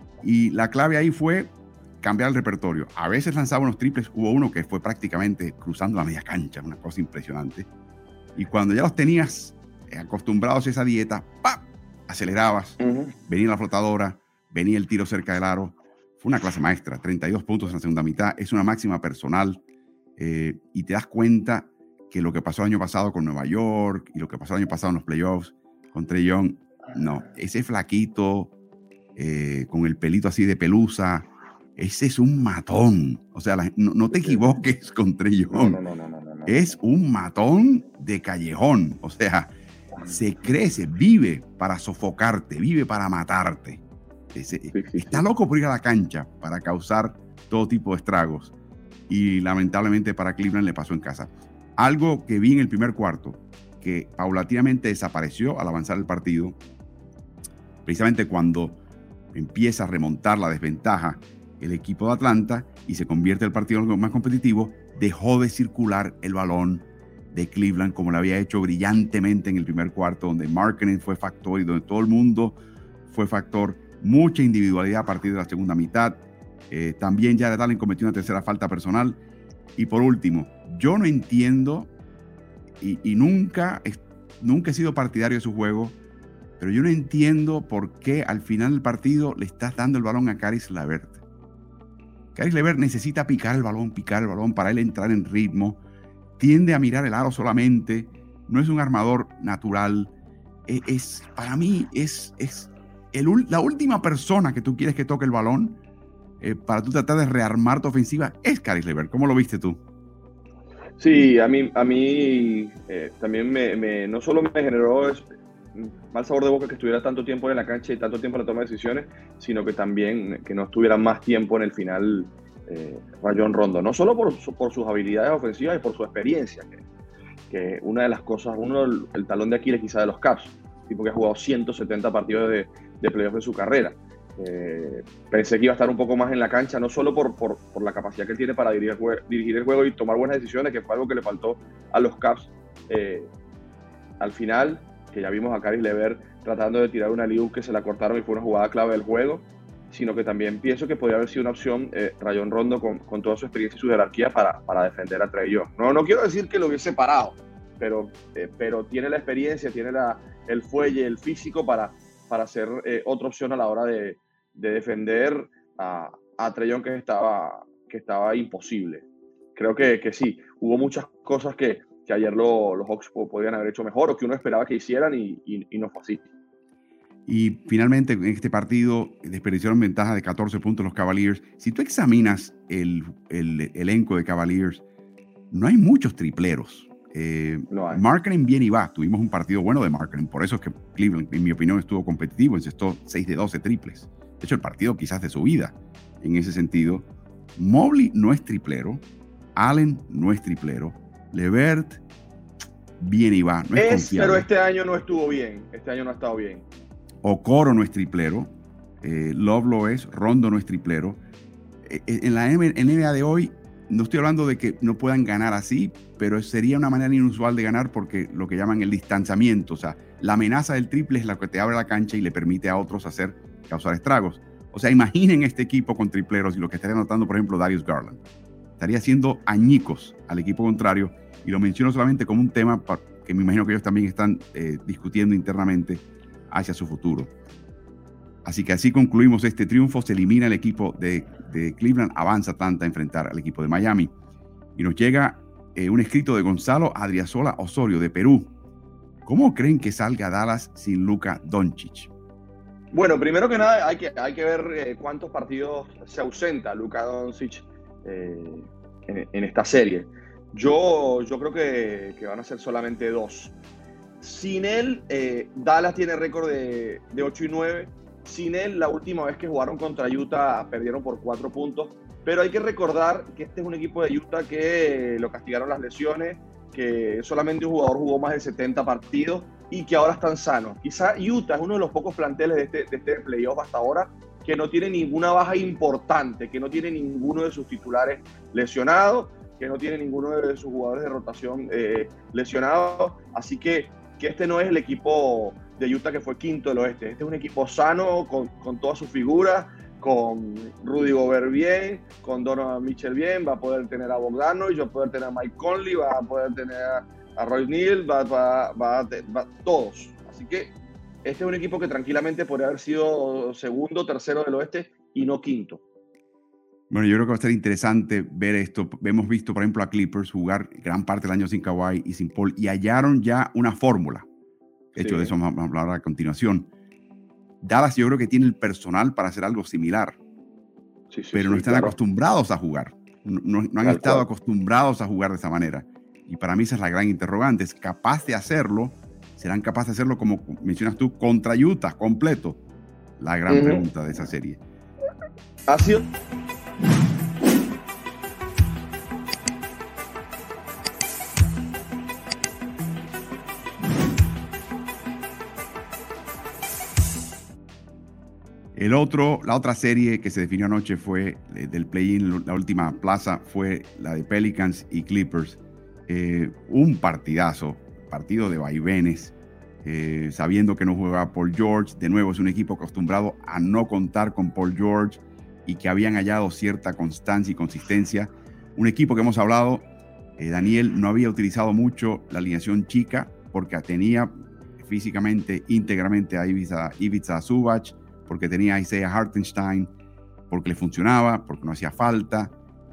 Y la clave ahí fue cambiar el repertorio. A veces lanzaba unos triples, hubo uno que fue prácticamente cruzando la media cancha, una cosa impresionante. Y cuando ya los tenías eh, acostumbrados a esa dieta, ¡pap! acelerabas, venía la flotadora, venía el tiro cerca del aro. Fue una clase maestra, 32 puntos en la segunda mitad, es una máxima personal eh, y te das cuenta que lo que pasó el año pasado con Nueva York y lo que pasó el año pasado en los playoffs con Trey Young, no, ese flaquito eh, con el pelito así de pelusa, ese es un matón. O sea, no, te equivoques con. No, no, no, es un matón de callejón. O sea, se crece, vive para sofocarte, vive para matarte. está loco por ir a la cancha para causar todo tipo de estragos. Y lamentablemente para Cleveland le pasó en casa. Algo que vi en el primer cuarto, que paulatinamente desapareció al avanzar el partido, precisamente cuando empieza a remontar la desventaja el equipo de Atlanta y se convierte el partido en más competitivo, dejó de circular el balón de Cleveland como lo había hecho brillantemente en el primer cuarto, donde marketing fue factor y donde todo el mundo fue factor. Mucha individualidad a partir de la segunda mitad. Eh, también Jared Allen cometió una tercera falta personal. Y por último, yo no entiendo y, nunca, nunca he sido partidario de su juego, pero yo no entiendo por qué al final del partido le estás dando el balón a Caris Levert. Caris Levert necesita picar el balón, picar el balón para él entrar en ritmo tiende a mirar el aro solamente, no es un armador natural. E, es, para mí es, es la última persona que tú quieres que toque el balón eh, para tú tratar de rearmar tu ofensiva es Caris Lever. ¿Cómo lo viste tú? Sí, a mí, a mí eh, también me, no solo me generó mal sabor de boca que estuviera tanto tiempo en la cancha y tanto tiempo en la toma de decisiones, sino que también que no estuviera más tiempo en el final eh, Rayon Rondo, no solo por, por, sus habilidades ofensivas y por su experiencia, que, una de las cosas, uno el, talón de Aquiles quizá de los Caps, tipo que ha jugado 170 partidos de, de playoff en su carrera. Eh, pensé que iba a estar un poco más en la cancha, no solo por, por, por la capacidad que tiene para dirigir, dirigir, el juego y tomar buenas decisiones, que fue algo que le faltó a los Caps eh, al final, que ya vimos a Caris Lever tratando de tirar una liu que se la cortaron y fue una jugada clave del juego sino que también pienso que podría haber sido una opción eh, Rayón Rondo con, con, toda su experiencia y su jerarquía para, para defender a Trey Young. No, no quiero decir que lo hubiese parado, pero, eh, pero tiene la experiencia, tiene la, el fuelle, el físico para, para ser eh, otra opción a la hora de, de defender a, a Young que estaba, que estaba imposible. Creo que, que sí, hubo muchas cosas que, que ayer lo, los Hawks podían haber hecho mejor o que uno esperaba que hicieran y, y, y no fue así. Y finalmente en este partido desperdiciaron ventaja de 14 puntos los Cavaliers. Si tú examinas el, el elenco de Cavaliers, no hay muchos tripleros. Eh, Marketing bien y va. Tuvimos un partido bueno de Marketing. Por eso es que Cleveland, en mi opinión, estuvo competitivo. Encestó 6 de 12 triples. De hecho, el partido quizás de su vida en ese sentido. Mobley no es triplero. Allen no es triplero. Levert bien y va. No es, pero este año no estuvo bien. Este año no ha estado bien. Okoro no es triplero, eh, Love lo es, Rondo no es triplero. Eh, eh, en la NBA de hoy, no estoy hablando de que no puedan ganar así, pero sería una manera inusual de ganar porque lo que llaman el distanciamiento, o sea, la amenaza del triple es la que te abre la cancha y le permite a otros hacer, causar estragos. O sea, imaginen este equipo con tripleros y lo que estaría notando, por ejemplo, Darius Garland. Estaría haciendo añicos al equipo contrario y lo menciono solamente como un tema que me imagino que ellos también están discutiendo internamente hacia su futuro. Así que así concluimos este triunfo. Se elimina el equipo de, Cleveland, avanza Atlanta a enfrentar al equipo de Miami. Y nos llega eh, un escrito de Gonzalo Adriasola Osorio de Perú. ¿Cómo creen que salga Dallas sin Luka Doncic? Bueno, primero que nada hay que, hay que ver eh, cuántos partidos se ausenta Luka Doncic eh, en, esta serie. Yo, yo creo que, van a ser solamente dos. Sin él, eh, Dallas tiene récord de, 8 y 9. Sin él, la última vez que jugaron contra Utah perdieron por 4 puntos. Pero hay que recordar que este es un equipo de Utah que lo castigaron las lesiones, que solamente un jugador jugó más de 70 partidos y que ahora están sanos. Quizá Utah es uno de los pocos planteles de este, de este playoff hasta ahora que no tiene ninguna baja importante, que no tiene ninguno de sus titulares lesionados, que no tiene ninguno de sus jugadores de rotación eh, lesionados. Así que que este no es el equipo de Utah que fue quinto del oeste. Este es un equipo sano, con, con todas sus figuras, con Rudy Gobert bien, con Donovan Mitchell bien, va a poder tener a Bogdano y a poder tener a Mike Conley, va a poder tener a, Roy Neal, va, va, va, todos. Así que este es un equipo que tranquilamente podría haber sido segundo, tercero del oeste y no quinto. Bueno, yo creo que va a ser interesante ver esto. Hemos visto, por ejemplo, a Clippers jugar gran parte del año sin Kawhi y sin Paul y hallaron ya una fórmula. De hecho, de eso vamos a hablar a continuación. Dallas yo creo que tiene el personal para hacer algo similar, pero no están acostumbrados a jugar. No, han estado acostumbrados a jugar de esa manera. Y para mí esa es la gran interrogante. ¿Es capaz de hacerlo? ¿Serán capaces de hacerlo como mencionas tú, contra Utah, completo? La gran pregunta de esa serie. Ha sido El otro, la otra serie que se definió anoche fue eh, del play-in, la última plaza fue la de Pelicans y Clippers. Eh, un partidazo, partido de vaivenes, eh, sabiendo que no juega Paul George. De nuevo, es un equipo acostumbrado a no contar con Paul George y que habían hallado cierta constancia y consistencia. Un equipo que hemos hablado, Daniel no había utilizado mucho la alineación chica porque tenía físicamente, íntegramente a Ibiza, Ibiza porque tenía a Isaiah Hartenstein, porque le funcionaba, porque no hacía falta.